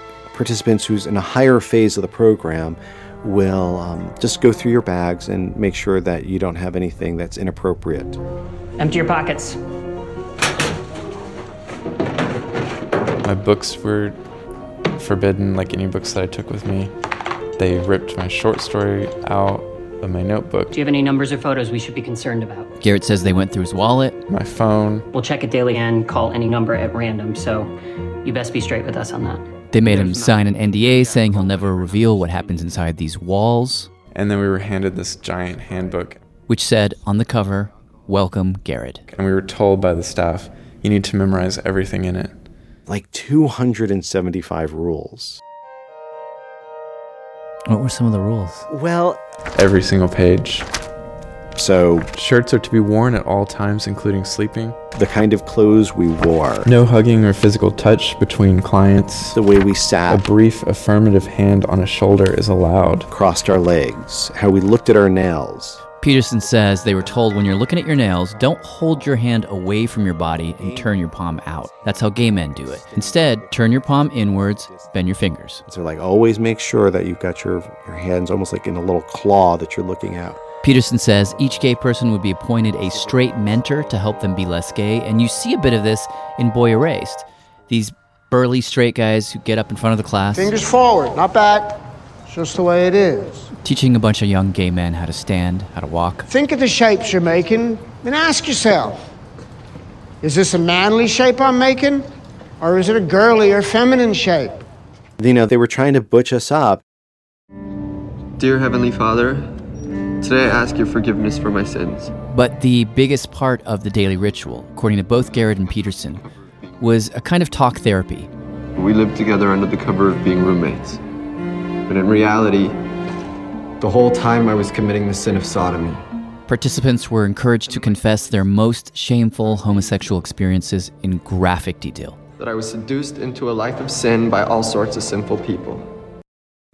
participants who's in a higher phase of the program will um, just go through your bags and make sure that you don't have anything that's inappropriate. Empty your pockets. My books were forbidden, like any books that I took with me. They ripped my short story out of my notebook, Do you have any numbers or photos we should be concerned about? Garrett says they went through his wallet. my phone. We'll check it daily and call any number at random, so you best be straight with us on that. They made him sign an NDA saying he'll never reveal what happens inside these walls, And then we were handed this giant handbook, which said on the cover, Welcome, Garrett. and we were told by the staff, you need to memorize everything in it. Like 275 rules. What were some of the rules? Well, Every single page. so Shirts are to be worn at all times, including sleeping. the kind of clothes we wore, No hugging or physical touch between clients. the way we A sat, brief affirmative hand on a shoulder is allowed. crossed our legs, how we looked at our nails. Peterson says they were told when you're looking at your nails, don't hold your hand away from your body and turn your palm out. That's how gay men do it. Instead, turn your palm inwards, bend your fingers. So, like, always make sure that you've got your, your hands almost like in a little claw that you're looking at. Peterson says each gay person would be appointed a straight mentor to help them be less gay, and you see a bit of this in Boy Erased. These burly straight guys who get up in front of the class, forward, not back. Just the way it is. teaching a bunch of young gay men how to stand, how to walk. Think of the shapes you're making and ask yourself is this a manly shape I'm making, or is it a girly or feminine shape? You know, they were trying to butch us up. Dear Heavenly Father, today I ask your forgiveness for my sins. But the biggest part of the daily ritual, according to both Garrett and Peterson, was a kind of talk therapy. We lived together under the cover of being roommates. But in reality, the whole time I was committing the sin of sodomy. Participants were encouraged to confess their most shameful homosexual experiences in graphic detail. That I was seduced into a life of sin by all sorts of sinful people.